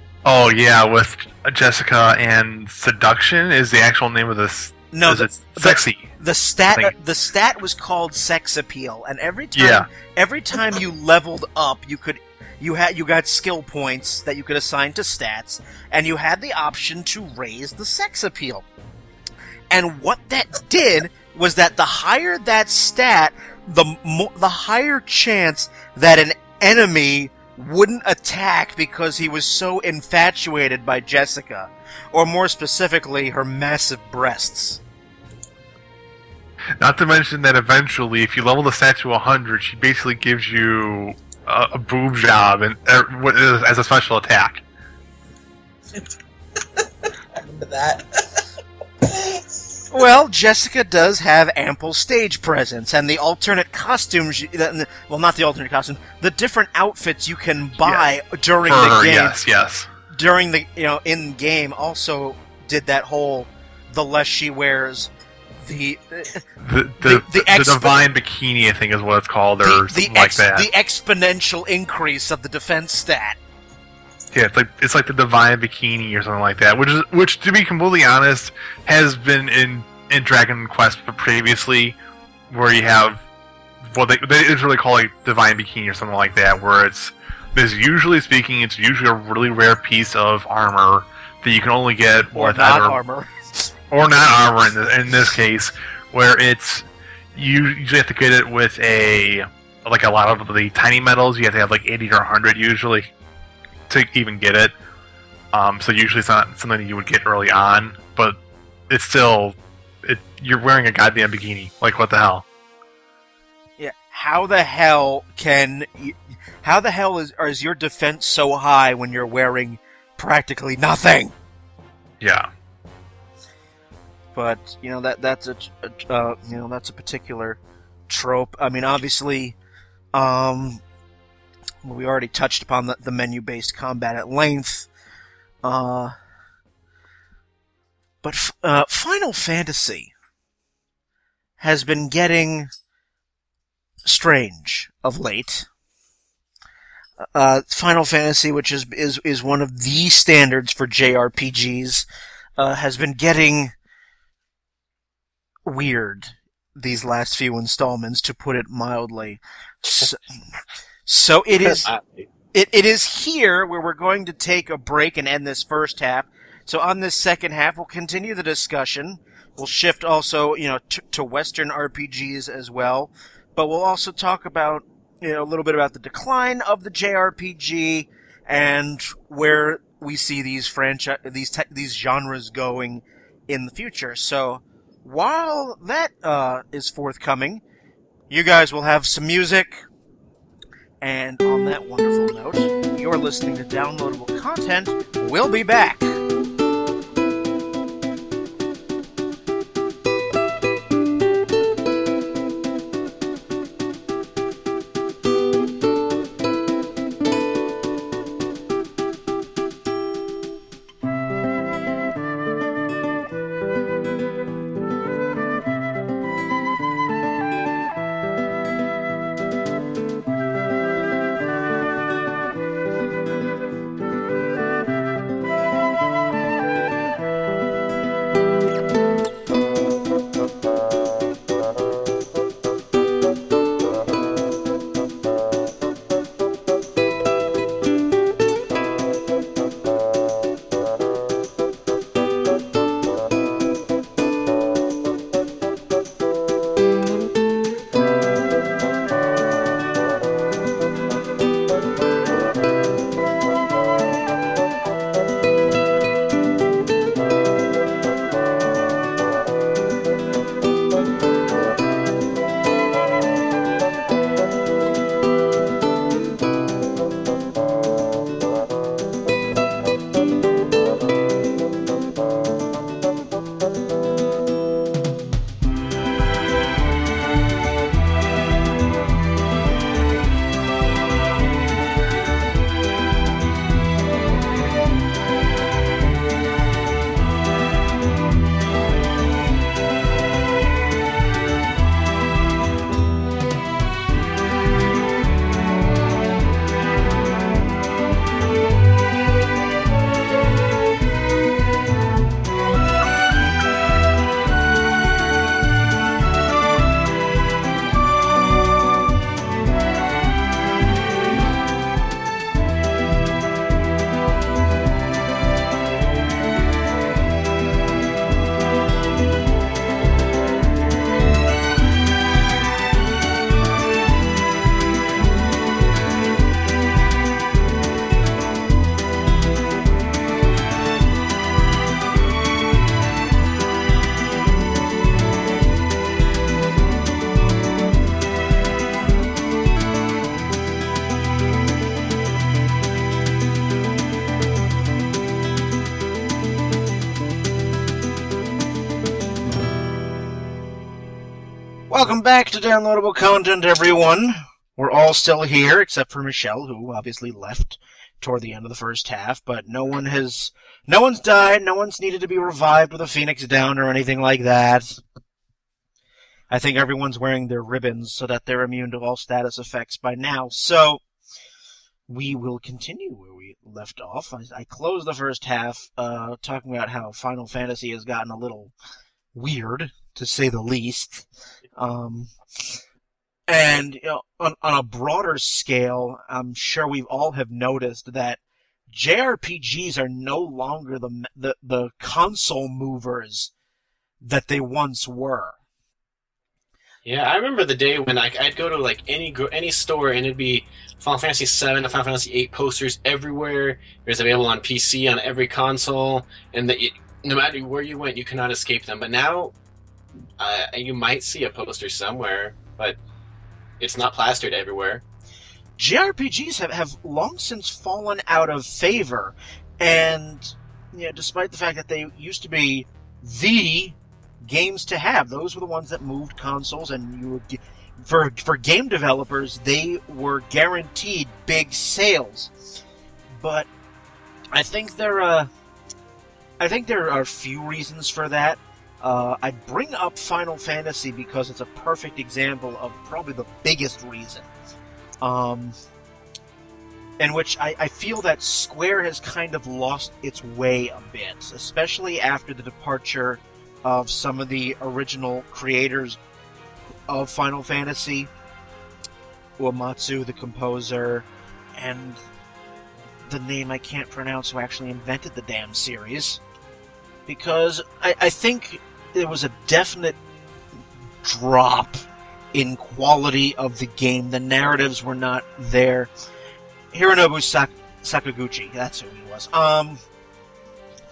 Oh yeah, with Jessica and seduction is the actual name of this. No, the, sexy? the stat Thing. the stat was called sex appeal, and every time Yeah. every time you leveled up, you could you had you got skill points that you could assign to stats, and you had the option to raise the sex appeal. And what that did was that the higher that stat, the mo- the higher chance that an enemy wouldn't attack because he was so infatuated by Jessica, or more specifically, her massive breasts. Not to mention that eventually, if you level the stat to 100, she basically gives you a, a boob job and uh, as a special attack. I remember that. Well, Jessica does have ample stage presence, and the alternate costumes, you- well, not the alternate costume, the different outfits you can buy during For the her, game, yes, yes. during the, you know, in game also did that whole, the less she wears, the, The, The- the, the the, expo- divine bikini, I think, is what it's called, or the, something like that. the exponential increase of the defense stat. Yeah, it's like it's like the divine bikini or something like that. Which is which, to be completely honest, has been in in Dragon Quest previously, where you have well, they they it's really called like divine bikini or something like that, where it's there's usually speaking, it's usually a really rare piece of armor that you can only get Or with not either armor. or not armor in, the, in this case, where it's you usually have to get it with a like a lot of the tiny metals. You have to have like eighty or hundred usually to even get it. Um, so usually it's not something you would get early on, but it's still it. You're wearing a goddamn bikini. Like what the hell? Yeah. How the hell can you, how the hell is is your defense so high when you're wearing practically nothing? Yeah. But you know that that's a, a uh, you know that's a particular trope. I mean, obviously, um, we already touched upon the, the menu-based combat at length. Uh, but f- uh, Final Fantasy has been getting strange of late. Uh, Final Fantasy, which is is is one of the standards for JRPGs, uh, has been getting weird these last few installments, to put it mildly. So, so it is it, it is here where we're going to take a break and end this first half. So on this second half, we'll continue the discussion. We'll shift also, you know, t- to Western RPGs as well, but we'll also talk about, you know, a little bit about the decline of the JRPG and where we see these franchise, these te- these genres going in the future. So while that uh, is forthcoming, you guys will have some music. And on that wonderful note, you're listening to downloadable content. We'll be back. Back to downloadable content, everyone. We're all still here, except for Michelle, who obviously left toward the end of the first half. But no one has, no one's died. No one's needed to be revived with a phoenix down or anything like that. I think everyone's wearing their ribbons so that they're immune to all status effects by now. So we will continue where we left off. I, I closed the first half uh, talking about how Final Fantasy has gotten a little weird, to say the least. Um, and you know, on, on a broader scale, I'm sure we all have noticed that JRPGs are no longer the the, the console movers that they once were. Yeah, I remember the day when I'd go to like any any store and it'd be Final Fantasy VII and Final Fantasy VIII posters everywhere. It was available on PC on every console, and that no matter where you went, you cannot escape them. But now, uh, you might see a poster somewhere, but it's not plastered everywhere. JRPGs have, have long since fallen out of favor, and you know, despite the fact that they used to be the games to have, those were the ones that moved consoles, and you would, for for game developers, they were guaranteed big sales. But I think there, uh, I think there are few reasons for that. Uh, I bring up Final Fantasy because it's a perfect example of probably the biggest reason. Um, in which I, I feel that Square has kind of lost its way a bit, especially after the departure of some of the original creators of Final Fantasy. Uematsu, the composer, and the name I can't pronounce who actually invented the damn series. Because I, I think there was a definite drop in quality of the game. The narratives were not there. Hironobu Sak- Sakaguchi, that's who he was. Um,